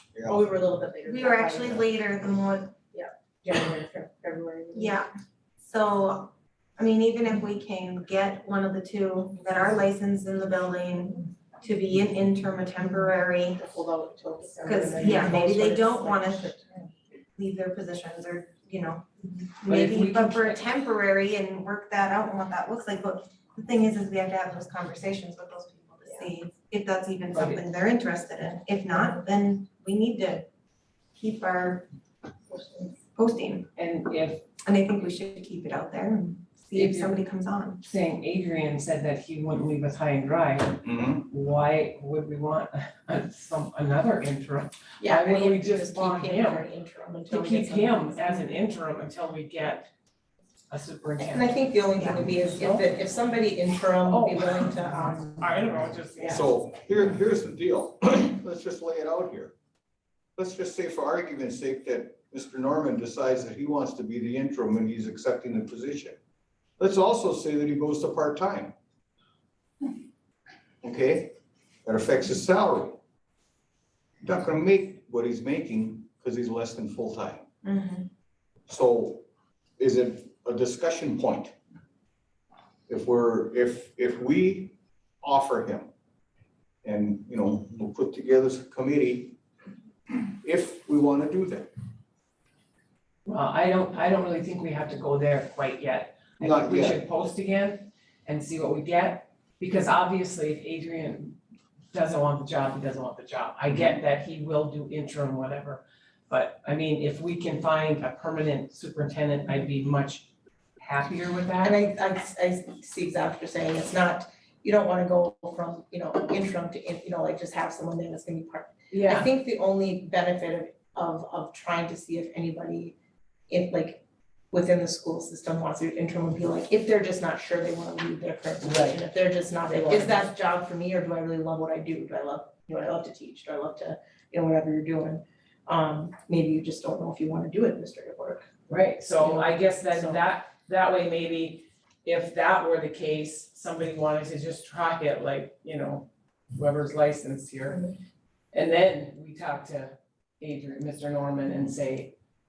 Oh, we were a little bit later. We were actually later than what, January, Fe- February. yeah. So, I mean, even if we can get one of the two that are licensed in the building to be an interim or temporary, To Hold out till December. and Cause, then yeah, maybe post they it. don't wanna leave their positions or, you know, But if maybe, we but can- for a temporary and work that out and what that looks like, but the thing is, is we have to have those conversations with those people to see if that's even Right. something they're interested in. If not, then we need to keep our posting, And if, and I think we should keep it out there and see if If you- somebody comes on. saying Adrian said that he wouldn't leave us high and dry, Mhm. why would we want a- some, another interim? Yeah, Why I wouldn't mean, we if you just just want keep him him on interim until To we get keep something him else. as an interim until we get a And I superintendent. think the only thing would be is if, it- if somebody interim Oh. would be willing to, um, I don't know, just, uh, yeah. So here, here's the deal. Let's just lay it out here. Let's just say for argument's sake that Mr. Norman decides that he wants to be the interim and he's accepting the position. Let's also say that he goes to part-time. Okay, that affects his salary. Not gonna make what he's making because he's less than full-time. Mm-hmm. So is it a discussion point? If we're, if, if we offer him and, you know, we'll put together a committee if we want to do that. Well, I don't, I don't really think we have to go there quite yet. I Not think we yet. should post again and see what we get, because obviously if Adrian doesn't want the job, he doesn't want the job. I get that he will do interim, whatever. But I mean, if we can find a permanent superintendent, I'd be much happier with and that. I, I, I see exactly what you're saying, it's not, you don't wanna go from, you know, interim to, in- you know, like just have someone there that's gonna be part I Yeah, think the only benefit of, of, of trying to see if anybody, if like, within the school system wants to do interim would be like, if they're just not sure they wanna leave their current position, if they're just not, is that job for me, or do I really love what I do? Do I love, you know, I love to teach, do I love to, you know, whatever you're doing? Um, maybe you just don't know if you wanna do administrative work. right, so I guess So- then that, that way maybe if that were the case, somebody wanted to just try it like, you know, whoever's licensed here. And then we talk to Adrian, Mr. Norman, and say,